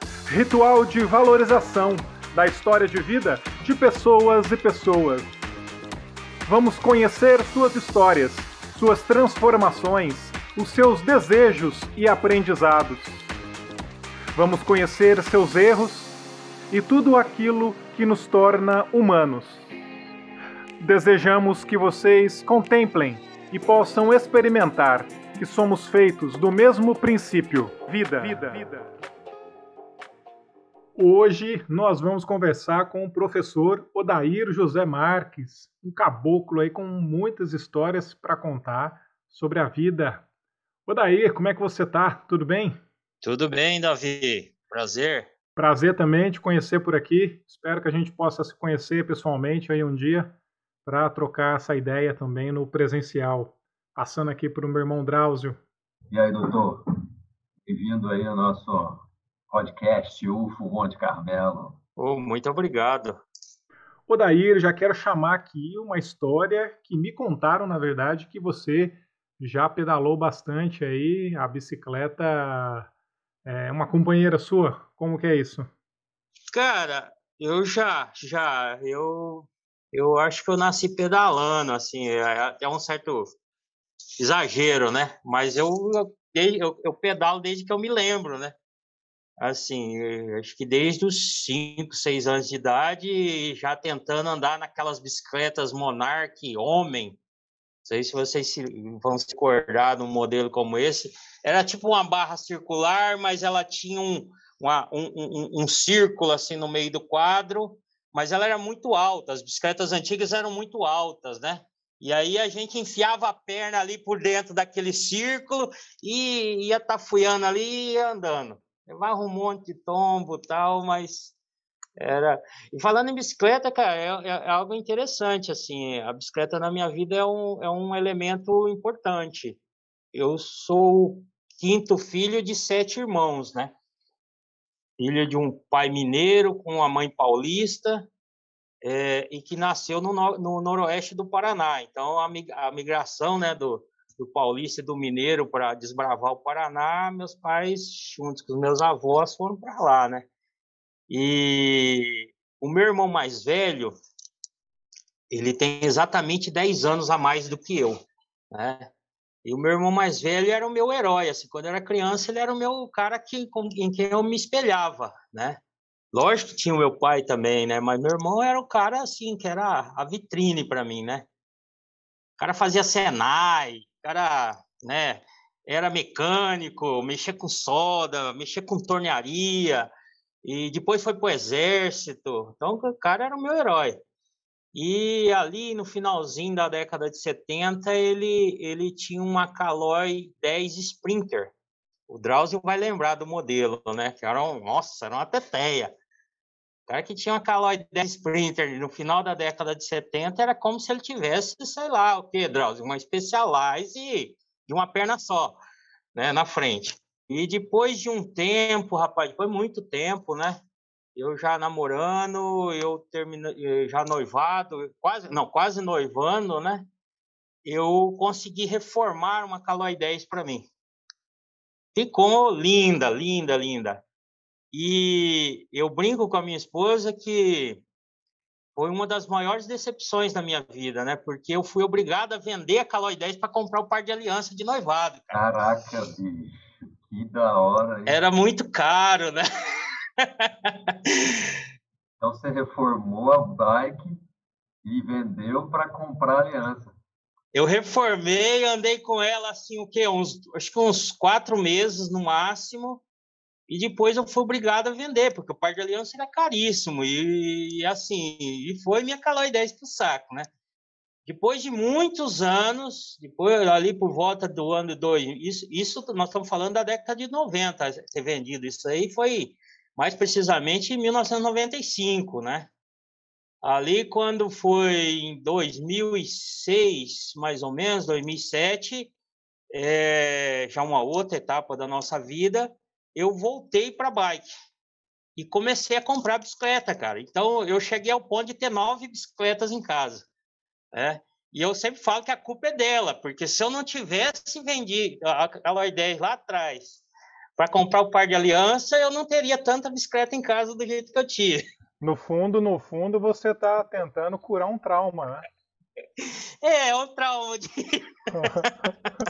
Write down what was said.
Ritual de valorização da história de vida de pessoas e pessoas. Vamos conhecer suas histórias, suas transformações, os seus desejos e aprendizados. Vamos conhecer seus erros e tudo aquilo que nos torna humanos. Desejamos que vocês contemplem e possam experimentar que somos feitos do mesmo princípio, vida. vida. Hoje nós vamos conversar com o professor Odair José Marques, um caboclo aí com muitas histórias para contar sobre a vida. Odair, como é que você tá? Tudo bem? Tudo bem, Davi. Prazer. Prazer também te conhecer por aqui. Espero que a gente possa se conhecer pessoalmente aí um dia para trocar essa ideia também no presencial. Passando aqui para o meu irmão Drauzio. E aí, doutor? Bem-vindo aí ao nosso podcast UFO Monte Carmelo. Oh, muito obrigado. O Dair, já quero chamar aqui uma história que me contaram, na verdade, que você já pedalou bastante aí, a bicicleta é uma companheira sua. Como que é isso? Cara, eu já, já, eu, eu acho que eu nasci pedalando, assim, é, é um certo exagero, né? Mas eu, eu, eu pedalo desde que eu me lembro, né? assim, acho que desde os 5, 6 anos de idade, já tentando andar naquelas bicicletas Monarch Homem. Não sei se vocês vão se acordar de um modelo como esse. Era tipo uma barra circular, mas ela tinha um, uma, um, um, um círculo assim no meio do quadro, mas ela era muito alta. As bicicletas antigas eram muito altas, né? E aí a gente enfiava a perna ali por dentro daquele círculo e ia tafuiando ali e ia andando levava um monte de tombo tal, mas era. E falando em bicicleta, cara, é, é, é, algo interessante, assim, a bicicleta na minha vida é um, é um elemento importante. Eu sou quinto filho de sete irmãos, né? Filho de um pai mineiro com uma mãe paulista é, e que nasceu no, no noroeste do Paraná. Então, a, a migração né, do, do paulista e do mineiro para desbravar o Paraná, meus pais, juntos com os meus avós, foram para lá, né? E o meu irmão mais velho, ele tem exatamente 10 anos a mais do que eu, né? E o meu irmão mais velho era o meu herói, assim, quando eu era criança, ele era o meu cara que, com, em quem eu me espelhava, né? Lógico que tinha o meu pai também, né? Mas meu irmão era o cara, assim, que era a vitrine para mim, né? O cara fazia Senai, cara, né, era mecânico, mexia com soda, mexia com tornearia, e depois foi para o exército. Então, o cara era o meu herói. E ali no finalzinho da década de 70, ele, ele tinha uma Caloi 10 Sprinter. O Drauzio vai lembrar do modelo, né? Que era um, nossa, era uma teteia. O cara que tinha uma Caloi 10 Sprinter no final da década de 70 era como se ele tivesse, sei lá, o que, Drauzio? Uma Specialized de uma perna só, né, na frente. E depois de um tempo, rapaz, depois muito tempo, né? Eu já namorando, eu terminei, já noivado, quase, não, quase noivando, né? Eu consegui reformar uma Caloi 10 para mim. Ficou linda, linda, linda. E eu brinco com a minha esposa que foi uma das maiores decepções da minha vida, né? Porque eu fui obrigado a vender a Caloi 10 para comprar o par de aliança de noivado. Cara. Caraca, bicho, que da hora. Hein? Era muito caro, né? então você reformou a bike e vendeu para comprar a aliança. Eu reformei, andei com ela assim o quê? Uns, acho que uns quatro meses no máximo. E depois eu fui obrigado a vender, porque o par de aliança era caríssimo. E, e assim, e foi minha calói 10 para o saco, né? Depois de muitos anos, depois ali por volta do ano 2, isso, isso nós estamos falando da década de 90, ter vendido isso aí foi mais precisamente em 1995, né? Ali quando foi em 2006, mais ou menos, 2007, é, já uma outra etapa da nossa vida, eu voltei para bike e comecei a comprar bicicleta, cara. Então eu cheguei ao ponto de ter nove bicicletas em casa, né? E eu sempre falo que a culpa é dela, porque se eu não tivesse vendido aquela ideia lá atrás para comprar o par de aliança, eu não teria tanta bicicleta em casa do jeito que eu tinha. No fundo, no fundo, você está tentando curar um trauma, né? É, é um trauma de...